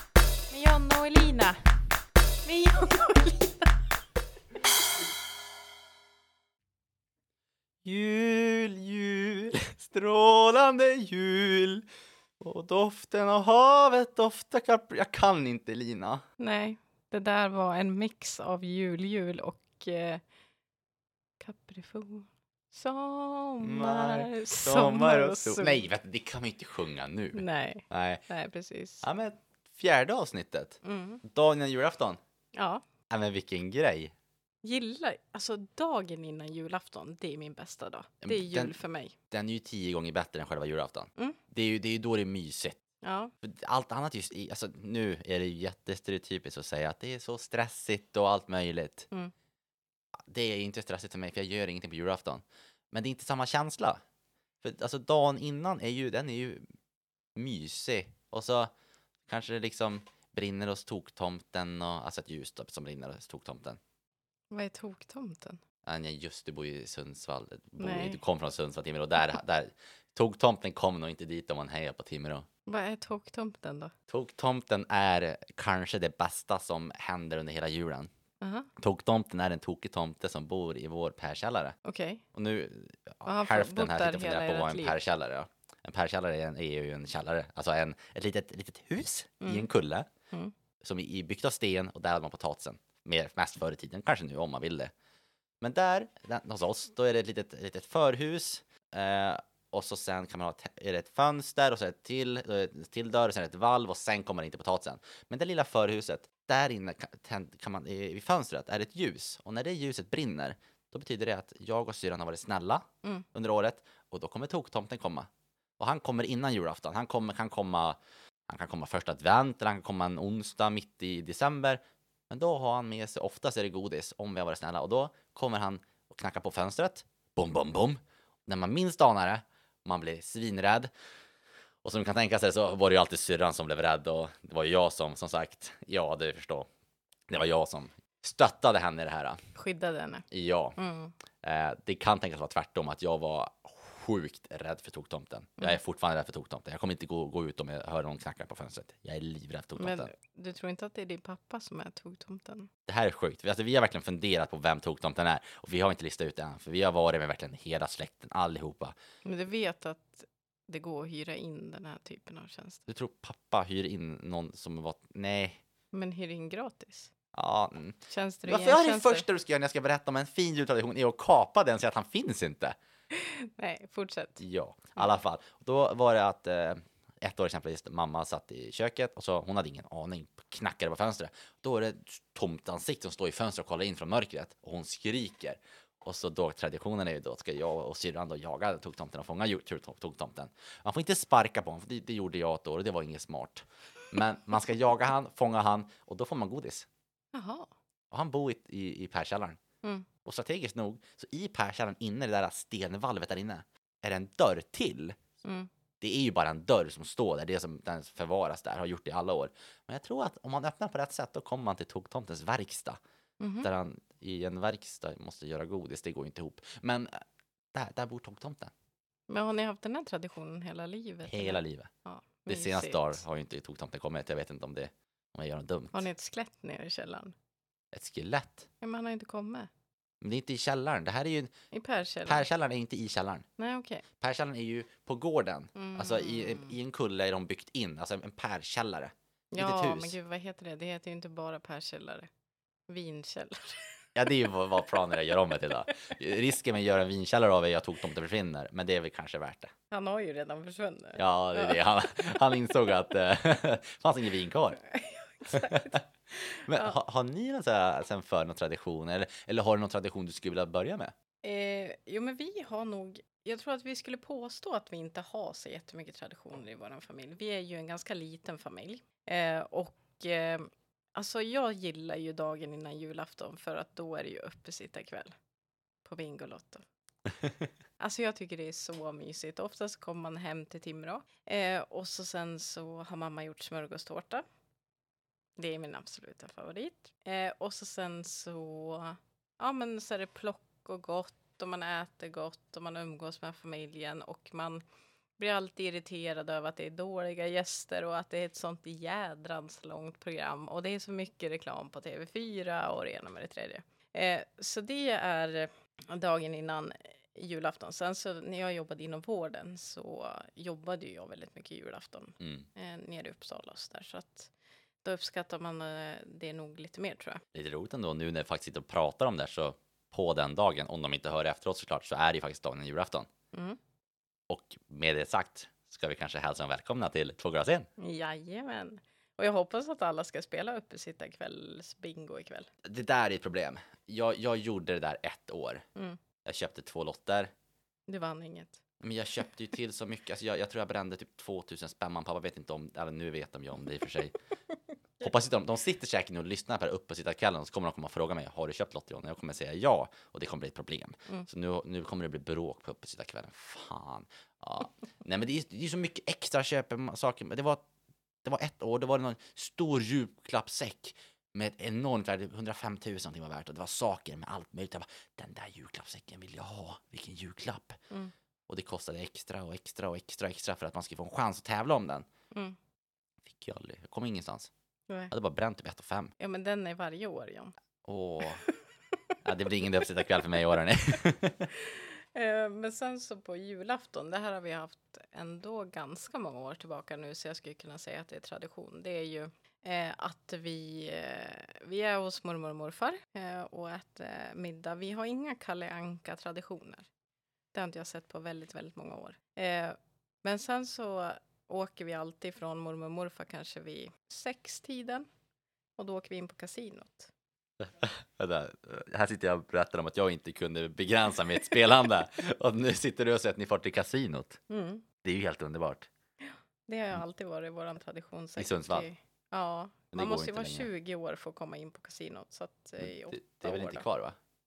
Med Jonna och Elina. Med Jonna och Elina. Jul, jul, strålande jul och doften av havet doftar kap... Jag kan inte Lina. Nej, det där var en mix av juljul och eh, kaprifol. Sommar, Nej, vet, du, det kan vi inte sjunga nu. Nej. Nej, nej precis. Ja, men fjärde avsnittet. Mm. Dagen innan julafton. Ja, Ja, men vilken grej. gillar, alltså dagen innan julafton, det är min bästa dag. Ja, Det är men jul den- för mig. Den är ju tio gånger bättre än själva julafton. Mm. Det, är ju, det är ju då det är mysigt. Ja, För Allt annat just i, alltså nu är det ju jättestereotypiskt att säga att det är så stressigt och allt möjligt. Mm. Det är ju inte stressigt för mig för jag gör ingenting på julafton. Men det är inte samma känsla. För alltså dagen innan är ju, den är ju mysig. Och så kanske det liksom brinner hos toktomten och, alltså ett ljus då, som brinner hos toktomten. vad är toktomten? Anja, just du bor ju i Sundsvall. Du, bor, Nej. ju- du kom från Sundsvall, Timrå. Där, där, toktomten kom nog inte dit om man hejar på Timrå. Vad är toktomten då? Toktomten är kanske det bästa som händer under hela julen. Aha, Toktomten är en tokig tomte som bor i vår pärkällare. okej. Och nu, ja, Och han får- bott hälften här där sitter och funderar hela på vad ert en liv. pärkällare är. En pärkällare är, en, är ju en källare, alltså en, ett litet, litet hus Mm. i en kulle Mm. som är i- byggt av sten och där hade man potatisen. Mer, mest förr i tiden, kanske nu om man vill det. Men där, där hos oss, då är det ett litet, ett litet förhus eh, och så sen kan man ha ett, är det ett fönster och så är det ett till, då är det ett till dörr och sen är det ett valv och sen kommer inte potatisen. Men det lilla förhuset, där inne kan, tänd- kan man, eh, vid fönstret är det ett ljus och när det ljuset brinner då betyder det att jag och syrran har varit snälla Mm. under året och då kommer toktomten komma. Och han kommer innan julafton. Han kommer, kan komma han kan komma första advent eller han kan komma en onsdag mitt i december. Men då har han med sig, oftast är det godis om vi har varit snälla. Och då kommer han och knackar på fönstret. Bom, bom, bom. När man minst anar det, man blir svinrädd. Och som ni kan tänka sig så var det ju alltid syrran som blev rädd och det var ju jag som, som sagt, ja du förstår. Det var jag som stöttade henne i det här. Skyddade henne. Ja. Mm. Eh, det kan tänkas vara tvärtom, att jag var sjukt rädd för toktomten. Jag är fortfarande rädd för toktomten. Jag kommer inte gå, gå ut om jag hör någon knacka på fönstret. Jag är livrädd för toktomten. Men du tror inte att det är din pappa som är toktomten? Det här är sjukt. Alltså, vi har verkligen funderat på vem toktomten är och vi har inte listat ut det än, för vi har varit med verkligen hela släkten allihopa. Men du vet att det går att hyra in den här typen av tjänst. Du tror pappa hyr in någon som var... Nej. Men hyr in gratis. Ja. mm. Tjänster och Varför är det gentjänster. första du ska göra när jag ska berätta om en fin jultradition är att kapa den så att han finns inte? Nej, fortsätt. Ja, i alla fall. Då var det att eh, ett år exempelvis, mamma satt i köket och så hon hade ingen aning, knackade på fönstret. Då är det ett tomt ansikte som står i fönstret och kollar in från mörkret och hon skriker. Och så då traditionen är ju då att ska jag och syrran då jaga toktomten och fånga ju- tok- toktomten. Man får inte sparka på honom, för det, det gjorde jag ett år och det var inget smart. Men man ska jaga han, fånga han och då får man godis. Jaha. Och han bor i, i, i pärkällaren. Mm. Och strategiskt nog, så i pärkällaren inne i det där stenvalvet där inne, är det en dörr till. Mm. Det är ju bara en dörr som står där, det är som den förvaras där, har gjort det i alla år. Men jag tror att om man öppnar på rätt sätt, då kommer man till toktomtens verkstad. Mhm. Där han i en verkstad måste göra godis, det går ju inte ihop. Men eh, där, där bor toktomten Men har ni haft den här traditionen hela livet? hela eller? livet. Ja, Det senaste mysigt. dagar har ju inte toktomten kommit, jag vet inte om det om jag gör något dumt. Har ni ett skelett nere i källaren? Ett skelett. Ja, men han har inte kommit. Men det är inte i källaren, det här är ju... I Perkällaren? Pärkällaren är ju inte i källaren. Nej, okej. Pärkällan är ju på gården. Alltså i, Mm. i en kulle är de byggt in, alltså en- en pärkällare. litet Ja, hus. men gud, vad heter det? Det heter ju inte bara Perkällare. Vinkällare. Ja, det är ju vad, vad planen är att göra om det till då. Risken med att göra en vinkällare av är att toktomten försvinner, men det är väl kanske värt det. Han har ju redan försvunnit. Ja, det är det. Han, han insåg att eh, det fanns ingen vin kvar. Men Ja. har, har ni någon så här, sen för någon tradition eller, eller har du någon tradition du skulle vilja börja med? Eh, jo, men vi har nog... Jag tror att vi skulle påstå att vi inte har så jättemycket traditioner i vår familj. Vi är ju en ganska liten familj. Eh, och eh, alltså jag gillar ju dagen innan julafton för att då är det ju uppesittarkväll på Bingolotto. Alltså jag tycker det är så mysigt. Oftast kommer man hem till Timrå eh, och så sen så har mamma gjort smörgåstårta. Det är min absoluta favorit. Eh, och så sen så, ja men så är det plock och gott gott och man äter gott och man umgås med familjen och man blir alltid irriterad över att det är dåliga gäster och att det är ett sånt jädrans långt program och det är så mycket reklam på TV4 och det ena med det tredje. Eh, så det är dagen innan julafton. Sen så när jag jobbade inom vården så jobbade ju jag väldigt mycket julafton Mm. eh, nere i Uppsala och så där. Så att då uppskattar man eh, det nog lite mer tror jag. Lite roligt ändå nu när vi faktiskt sitter och pratar om det här, så på den dagen, om de inte hör efteråt såklart, så är det ju faktiskt dagen innan julafton. Mm. Och med det sagt ska vi kanske hälsa dem välkomna till Två glas in. Jajamän. Och jag hoppas att alla ska spela uppesittarkvällsbingo ikväll. Det där är ett problem. Jag, jag gjorde det där ett år. Mm. Jag köpte två lotter. Du vann inget. Men jag köpte ju till så mycket. Alltså jag, jag tror jag brände typ 2000 spänn. Mamma och pappa vet inte om eller nu vet de ju om det i och för sig. Hoppas inte de, de sitter säkert nu och lyssnar på det här uppe och sitter kvällen och så kommer de komma och fråga mig. Har du köpt lotter John? Och Jag kommer säga ja och det kommer bli ett problem. Mm. Så nu, nu kommer det bli bråk på uppe kvällen. Fan. Ja. Nej men det är, det är så mycket extra köp och saker. Men Det var, det var ett år, då var det någon stor julklappssäck med ett enormt värde, 105 000 någonting var värt och det var saker med allt möjligt. Jag bara, den där julklappssäcken vill jag ha, vilken julklapp. Mm. Och det kostade extra och extra och extra och extra för att man skulle få en chans att tävla om den. Mm. Fick jag aldrig, jag kom ingenstans. Nej. Jag hade bara bränt typ 1 5. Ja men den är varje år John. Åh. Ja, det blir ingen uppsittarkväll för mig i år hörni. Eh, Men sen så på julafton, det här har vi haft ändå ganska många år tillbaka nu så jag skulle kunna säga att det är tradition. Det är ju eh, att vi, eh, vi är hos mormor och morfar eh, och äter middag. Vi har inga Kalle Anka-traditioner. Det har inte jag sett på väldigt, väldigt många år. Eh, men sen så åker vi alltid från mormor och morfar kanske vid sextiden och då åker vi in på kasinot. Vänta, här sitter jag och berättar om att jag inte kunde begränsa mitt spelande. Och nu sitter du och säger att ni far till kasinot. Mm. Det är ju helt underbart. Det har alltid varit vår tradition. I Sundsvall? 60. Ja, Men det man går måste ju inte vara längre. 20 år för att komma in på kasinot. Så att, eh, i Det, åtta det är väl år inte då. kvar va?